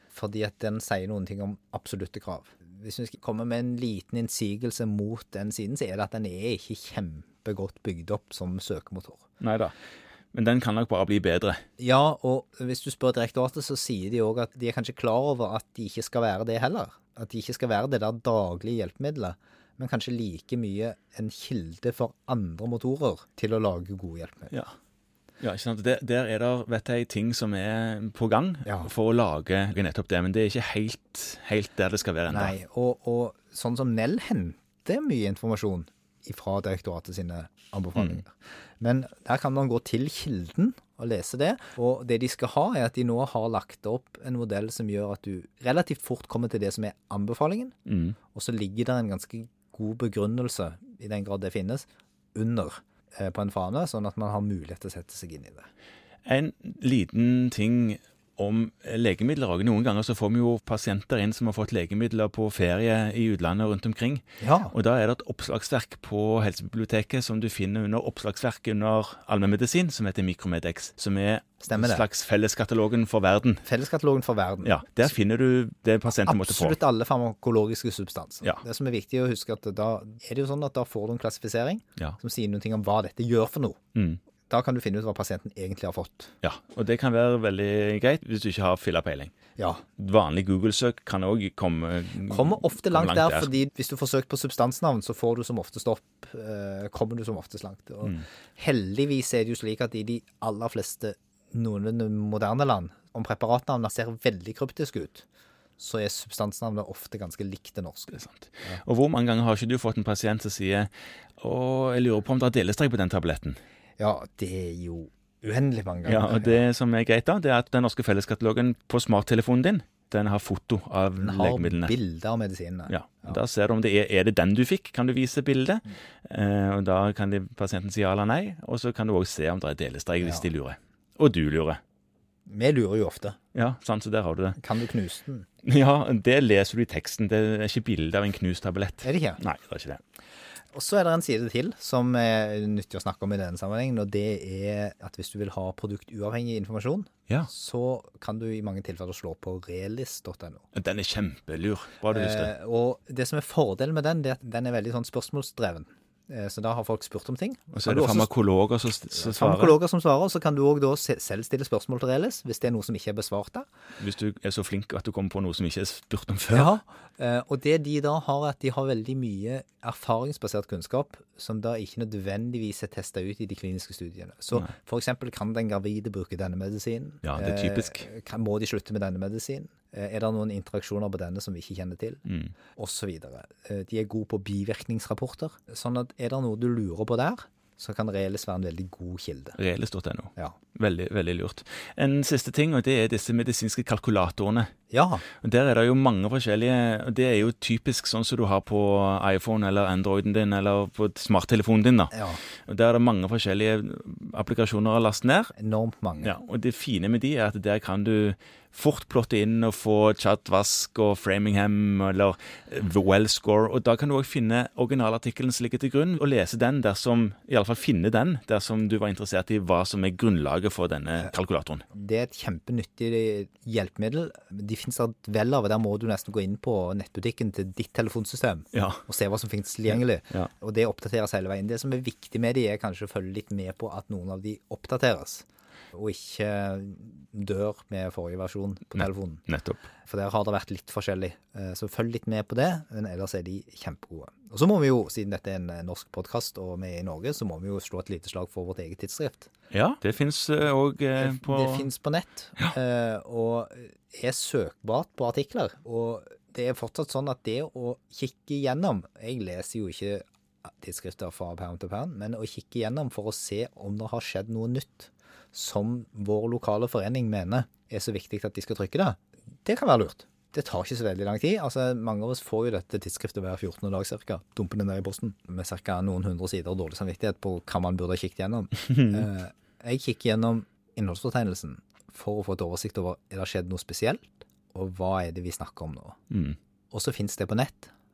fordi at den sier noen ting om absolutte krav. Hvis vi skal komme med en liten innsigelse mot den siden, så er det at den er ikke kjempegodt bygd opp som søkemotor. Nei da. Men den kan nok bare bli bedre. Ja, og hvis du spør direktoratet, så sier de òg at de er kanskje klar over at de ikke skal være det heller. At de ikke skal være det der daglige hjelpemiddelet, men kanskje like mye en kilde for andre motorer til å lage gode hjelpemidler. Ja. Ja, ikke sant? Der, der er det vet jeg, ting som er på gang Ja. for å lage nettopp det. Men det er ikke helt, helt der det skal være ennå. Nei, og, og sånn som Nell henter mye informasjon fra direktoratet sine anbefalinger. Men der kan man gå til kilden og lese det. Og det de skal ha, er at de nå har lagt opp en modell som gjør at du relativt fort kommer til det som er anbefalingen, Mm. og så ligger det en ganske god begrunnelse, i den grad det finnes, under eh, på en fane, sånn at man har mulighet til å sette seg inn i det. En liten ting om legemidler òg. Noen ganger så får vi jo pasienter inn som har fått legemidler på ferie i utlandet og rundt omkring. Ja, Og da er det et oppslagsverk på Helsebiblioteket som du finner under oppslagsverk under allmennmedisin, som heter Mikromedex. Som er Stemmer det. slags felleskatalogen for verden. Felleskatalogen for verden. Ja, Der finner du det pasienten måtte få. Absolutt alle farmakologiske substanser. Ja. Det som er viktig å huske, at da er det jo sånn at da får du en klassifisering Ja. som sier noe om hva dette gjør for noe. Mm. Da kan du finne ut hva pasienten egentlig har fått. ja. Og det kan være veldig greit hvis du ikke har filla peiling. Ja. Vanlig Google-søk kan òg komme Kommer ofte langt, langt der, der. fordi hvis du får søkt på substansnavn, så får du som oftest opp eh, Kommer du som oftest langt. Og Mm. Heldigvis er det jo slik at i de aller fleste noenlunde moderne land, om preparatnavnene ser veldig kryptiske ut, så er substansnavnene ofte ganske likte norske. Det er sant. Og hvor mange ganger har ikke du fått en pasient som sier å, jeg lurer på om det er delestrek på den tabletten. Ja, det er jo uendelig mange ganger. Ja, og det som er greit da, det er at den norske felleskatalogen på smarttelefonen din, den har foto av Den har legemidlene. bilder av medisinene. Ja, og Da ser du om det er, er det den du fikk, kan du vise bildet. Eh, og Da kan de, pasienten si ja eller nei, og så kan du òg se om det er delestrek hvis Ja. de lurer. Og du lurer. Vi lurer jo ofte. Ja, sant, så der har du det. Kan du knuse den? Ja, det leser du i teksten. Det er ikke bilde av en knust tablett. Er det ikke? Nei, det er ikke det. Og så er det en side til som er nyttig å snakke om i denne sammenhengen, og det er at hvis du vil ha produktuavhengig informasjon, Ja, så kan du i mange tilfeller slå på relis.no. Den er kjempelur. Bra du husker det. Eh, og det som er fordelen med den, det er at den er veldig sånn spørsmålsdreven. Eh, så da har folk spurt om ting. Og så Kan er du det også- farmakologer som s- som svarer. farmakologer som svarer, så kan du òg da se- selv stille spørsmål til Relis hvis det er noe som ikke er besvart der. Hvis du er så flink at du kommer på noe som ikke er spurt om før. Ja, eh, og det de da har, er at de har veldig mye erfaringsbasert kunnskap som da ikke nødvendigvis er testa ut i de kliniske studiene. Så f.eks. kan den gravide bruke denne medisinen? Ja, det er Eh, typisk. Kan, må de slutte med denne medisinen? Eh, Er det noen interaksjoner på denne som vi ikke kjenner til? Mm. Og så videre. Eh, De er gode på bivirkningsrapporter. Sånn at er det noe du lurer på der, så kan Relis være en veldig god kilde. Reles.no. Ja. Veldig, veldig lurt. En siste ting, og det er disse medisinske kalkulatorene. ja. Og Der er det jo mange forskjellige, og det er jo typisk sånn som du har på iPhone eller Androiden din, eller på smarttelefonen din, da. ja. Og Der er det mange forskjellige applikasjoner å laste ned. Enormt mange. Ja, og det fine med de er at der kan du fort plotte inn og få Chadwask og Framingham eller Wellscore, og da kan du òg finne originalartikkelen som ligger til grunn, og lese den dersom Iallfall finne den dersom du var interessert i hva som er grunnlaget for denne kalkulatoren. Det er et kjempenyttig hjelpemiddel. De finnes da et vel av, og der må du nesten gå inn på nettbutikken til ditt telefonsystem Ja. og se hva som finnes tilgjengelig. Ja. Og det oppdateres hele veien. Det som er viktig med de, er kanskje å følge litt med på at noen av de oppdateres. og ikke dør med forrige versjon på Nei. telefonen. Nettopp. For der har det vært litt forskjellig. Eh, Så følg litt med på det, men ellers er de kjempegode. Og så må vi jo, siden dette er en eh, norsk podkast og vi er i Norge, så må vi jo slå et lite slag for vårt eget tidsskrift. Ja, det fins òg Det, eh, på det fins på nett, eh, og er søkbart på artikler. Og det er fortsatt sånn at det å kikke gjennom Jeg leser jo ikke tidsskrifter fra perm til perm, men å kikke gjennom for å se om det har skjedd noe nytt som vår lokale forening mener er så viktig at de skal trykke det, det kan være lurt. Det tar ikke så veldig lang tid. altså Mange av oss får jo dette tidsskriftet hver 14. dag ca. Dumpende ned i posten med ca. noen hundre sider dårlig samvittighet på hva man burde ha kikket gjennom. Eh, jeg kikker gjennom innholdsfortegnelsen for å få et oversikt over er det skjedd noe spesielt, og hva er det vi snakker om nå. mm. Og så finnes det på nett,